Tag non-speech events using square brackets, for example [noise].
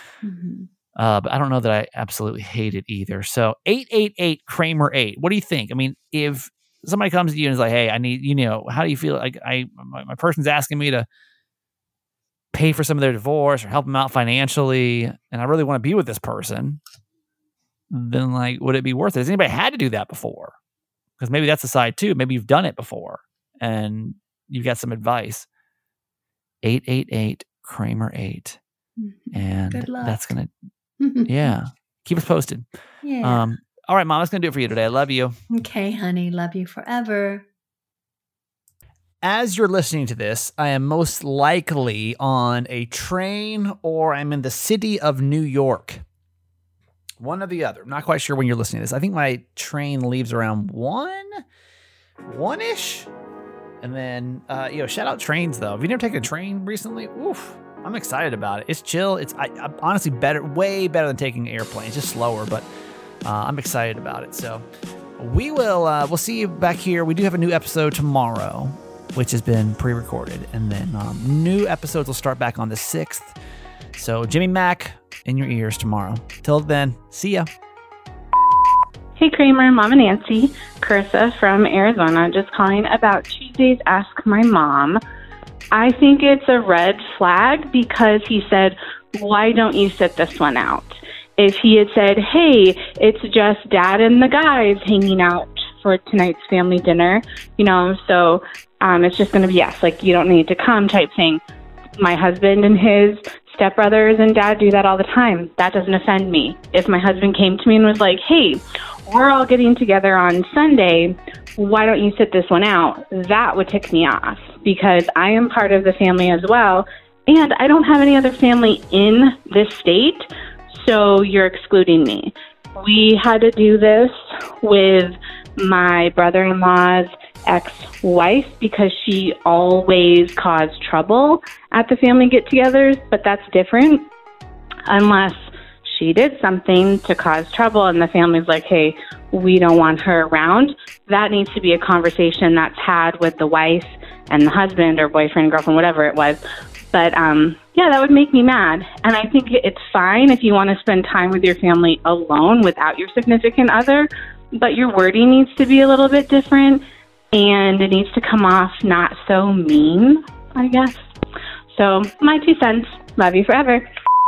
Mhm. Uh, but I don't know that I absolutely hate it either. So eight eight eight Kramer eight. What do you think? I mean, if somebody comes to you and is like, "Hey, I need you know, how do you feel? Like I my, my person's asking me to pay for some of their divorce or help them out financially, and I really want to be with this person." Then like, would it be worth it? Has anybody had to do that before? Because maybe that's the side too. Maybe you've done it before and you've got some advice. Eight eight eight Kramer eight, Mhm. and Good luck. that's gonna [laughs] yeah. Keep us posted. yeah. Um, all right, mom, that's gonna do it for you today. I love you. okay, honey. Love you forever. As you're listening to this, I am most likely on a train or I'm in the city of New York. One or the other. I'm not quite sure when you're listening to this. I think my train leaves around one, one ish. And then, uh, you know, shout out trains though. Have you never taken a train recently? Oof. I'm excited about it. It's chill. It's I, I, honestly better, way better than taking an airplane. It's just slower, but uh, I'm excited about it. So we will uh, we'll see you back here. We do have a new episode tomorrow, which has been pre-recorded, and then um, new episodes will start back on the sixth. So Jimmy Mack in your ears tomorrow. Till then, see ya. Hey Kramer, Mom, Mama Nancy, Carissa from Arizona, just calling about Tuesday's Ask My Mom. I think it's a red flag because he said, Why don't you sit this one out? If he had said, Hey, it's just dad and the guys hanging out for tonight's family dinner, you know, so um, it's just going to be yes, like you don't need to come type thing. My husband and his stepbrothers and dad do that all the time. That doesn't offend me. If my husband came to me and was like, Hey, we're all getting together on Sunday. Why don't you sit this one out? That would tick me off because I am part of the family as well. And I don't have any other family in this state, so you're excluding me. We had to do this with my brother in law's ex wife because she always caused trouble at the family get togethers, but that's different unless she did something to cause trouble and the family's like, hey, we don't want her around. That needs to be a conversation that's had with the wife and the husband or boyfriend, girlfriend, whatever it was. But um, yeah, that would make me mad. And I think it's fine if you want to spend time with your family alone without your significant other, but your wording needs to be a little bit different and it needs to come off not so mean, I guess. So, my two cents. Love you forever.